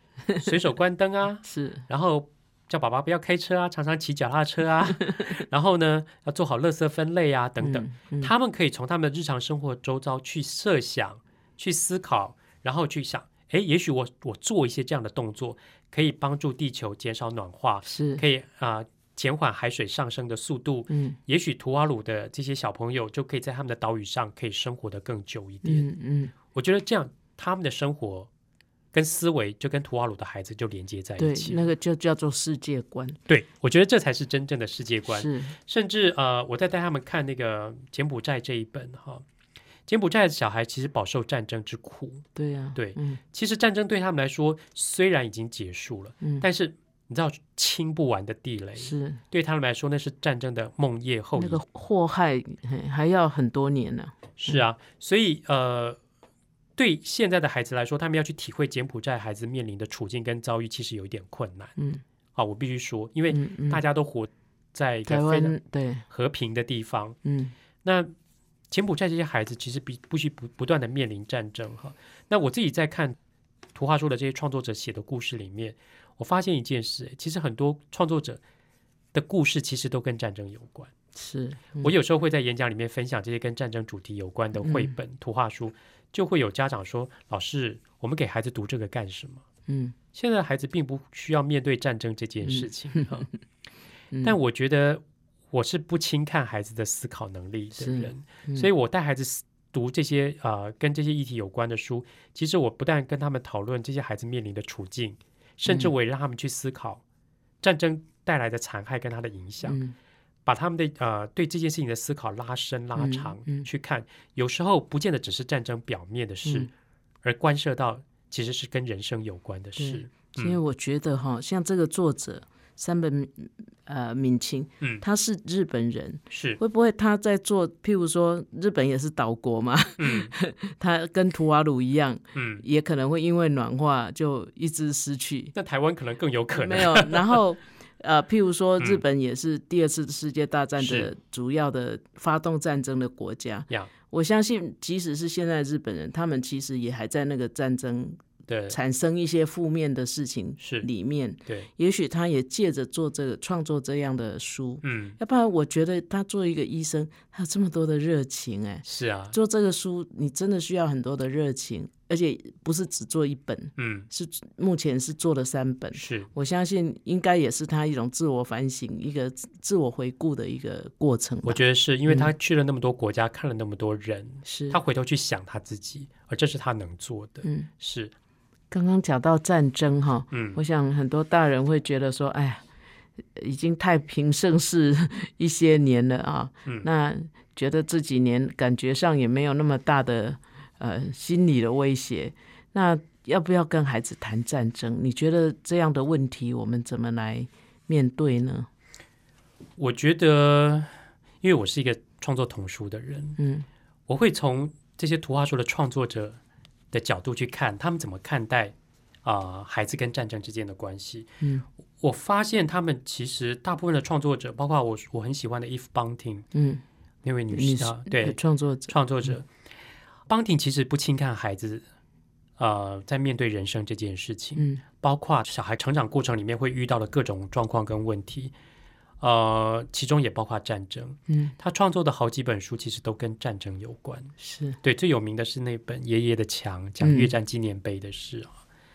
随手关灯啊，是，然后叫爸爸不要开车啊，常常骑脚踏车啊，然后呢要做好垃圾分类啊，等等。嗯他们可以从他们的日常生活周遭去设想、去思考，然后去想，诶，也许我我做一些这样的动作，可以帮助地球减少暖化，是，可以啊、呃减缓海水上升的速度。嗯也许图瓦鲁的这些小朋友就可以在他们的岛屿上可以生活得更久一点。嗯嗯，我觉得这样他们的生活跟思维就跟图瓦鲁的孩子就连接在对一，起了。那个就叫做世界观，对，我觉得这才是真正的世界观。是，甚至呃，我在带他们看那个柬埔寨这一本哈，柬埔寨的小孩其实饱受战争之苦。对呀，对嗯其实战争对他们来说虽然已经结束了，嗯，但是你知道清不完的地雷，是对他们来说那是战争的梦夜后遗那个祸害嘿还要很多年呢，是啊，所以呃，对现在的孩子来说，他们要去体会柬埔寨孩子面临的处境跟遭遇，其实有一点困难嗯啊。我必须说，因为嗯嗯，大家都活在一台个非常湾对，和平的地方，嗯那柬埔寨这些孩子其实必必须不不断的面临战争哈。那我自己在看图画书的这些创作者写的故事里面，我发现一件事，其实很多创作者的故事其实都跟战争有关。是，嗯我有时候会在演讲里面分享这些跟战争主题有关的绘本、图画书，就会有家长说：“老师，我们给孩子读这个干什么嗯？”现在的孩子并不需要面对战争这件事情，哈嗯但我觉得我是不轻看孩子的思考能力的是人，嗯所以我带孩子思读这些呃跟这些议题有关的书，其实我不但跟他们讨论这些孩子面临的处境，甚至嗯我也让他们去思考战争带来的残害跟它的影响。嗯把他们的呃对这件事情的思考拉伸拉嗯长、嗯去看，有时候不见得只是战争表面的事，嗯而关涉到其实是跟人生有关的事。因嗯为我觉得哈，像这个作者山本呃敏清，嗯他是日本人，是，会不会他在做，譬如说日本也是岛国嘛，嗯他跟图瓦鲁一样，嗯，也可能会因为暖化就一直失去，那台湾可能更有可能没有。然后呃，譬如说日嗯本也是第二次世界大战的是主要的发动战争的国家，呀我相信即使是现在日本人，他们其实也还在那个战争对产生一些负面的事情是里面，对，也许他也借着做这个创作这样的书，嗯，要不然我觉得他作为一个医生，他有这么多的热情哎、是啊，做这个书你真的需要很多的热情，而且不是只做一本，嗯是目前是做了三本。是我相信应该也是他一种自我反省、一个自自我回顾的一个过程吧。我觉得是嗯因为他去了那么多国家，看了那么多人，是他回头去想他自己，而这是他能做的。嗯，是，刚刚讲到战争哈，嗯我想很多大人会觉得说，哎呀，已经太平盛世一些年了啊，嗯那觉得这几年感觉上也没有那么大的呃心理的威胁，那要不要跟孩子谈战争？你觉得这样的问题我们怎么来面对呢？我觉得，因为我是一个创作童书的人，嗯我会从这些图画书的创作者的角度去看，他们怎么看待啊、呃孩子跟战争之间的关系。嗯，我发现他们其实大部分的创作者，包括我我很喜欢的 If Bunting 嗯，呃那位女你士是啊，对创作者，嗯创作者、邦 Bunting 其实不轻看孩子呃在面对人生这件事情，嗯包括小孩成长过程里面会遇到的各种状况跟问题。呃，其中也包括战争。嗯，他创作的好几本书其实都跟战争有关。是对，最有名的是那本《爷爷的墙》，讲越嗯战纪念碑的事啊。